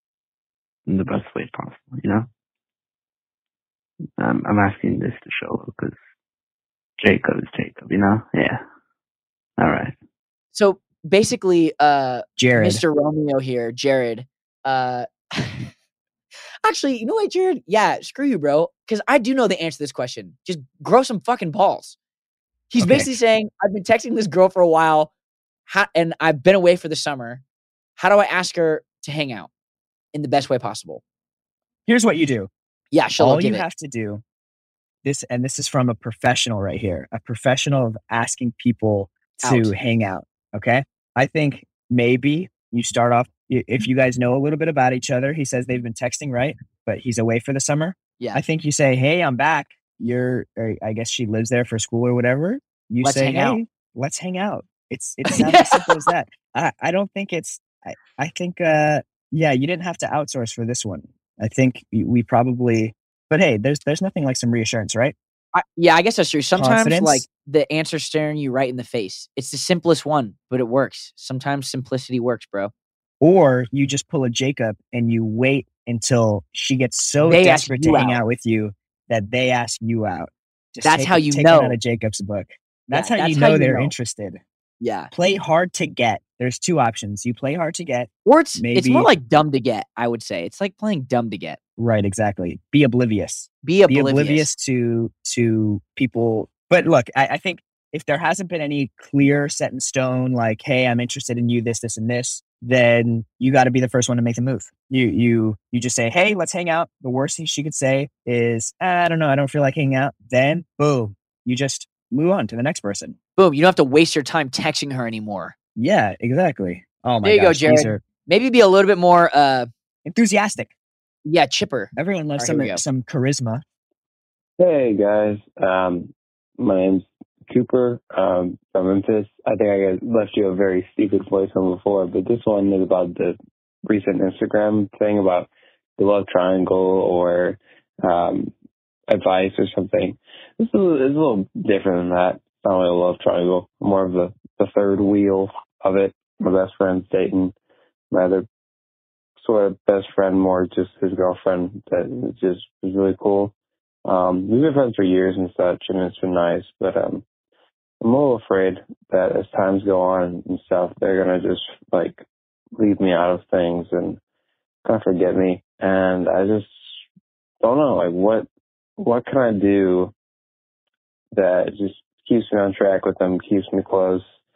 in the best way possible? You know, I'm I'm asking this to show because Jacob is Jacob. You know, yeah. All right. So basically, uh, Jared. Mr. Romeo here, Jared. Uh, actually, you know what, Jared? Yeah, screw you, bro. Because I do know the answer to this question. Just grow some fucking balls. He's Okay. basically saying, I've been texting this girl for a while, how, and I've been away for the summer. How do I ask her to hang out in the best way possible? Here's what you do. Yeah, she'll All give you it. have to do this, and this is from a professional right here, a professional of asking people to Out. hang out. Okay. I think maybe you start off if you guys know a little bit about each other. He says they've been texting, right? But he's away for the summer. Yeah. I think you say, "Hey, I'm back." You're, I guess she lives there for school or whatever. You Let's say, "Hey, out." let's hang out." It's it's not as simple as that. I I don't think it's. I I think uh yeah, you didn't have to outsource for this one. I think we we probably. But hey, there's there's nothing like some reassurance, right? I, yeah, I guess that's true. Sometimes, like the answer staring you right in the face. It's the simplest one, but it works. Sometimes simplicity works, bro. Or you just pull a Jacob and you wait until she gets so They desperate to hang out. out with you that they ask you out. Just That's take how you take it out of Jacob's book. That's Yeah, how you know how you they're know. interested. Yeah. Play hard to get. There's two options. You play hard to get. Or it's it's more like dumb to get, I would say. It's like playing dumb to get. Right, exactly. Be oblivious. Be Be oblivious. oblivious to to people. But look, I, I think if there hasn't been any clear set in stone, like, hey, I'm interested in you, this, this, and this, then you got to be the first one to make the move. You you you just say, hey, let's hang out. The worst thing she could say is, "Ah, I don't know, I don't feel like hanging out. Then boom, you just move on to the next person. Boom. You don't have to waste your time texting her anymore. Yeah, exactly. Oh my There you go, gosh, these Jared. are Maybe be a little bit more uh enthusiastic. yeah, chipper. Everyone loves All right, here some we go. some charisma. Hey guys, um, my name's Cooper um, from Memphis. I think I left you a very stupid voice voicemail before, but this one is about the recent Instagram thing about the love triangle or um, advice or something. This is a, it's a little different than that. It's not really a love triangle, more of the, the third wheel of it. My best friend's dating my other sort of best friend, more just his girlfriend. That just is really cool. Um, we've been friends for years and such, and it's been nice. But um, I'm a little afraid that as times go on and stuff, they're gonna just like leave me out of things and kind of forget me. And I just don't know, like what what can I do that just keeps me on track with them, keeps me close,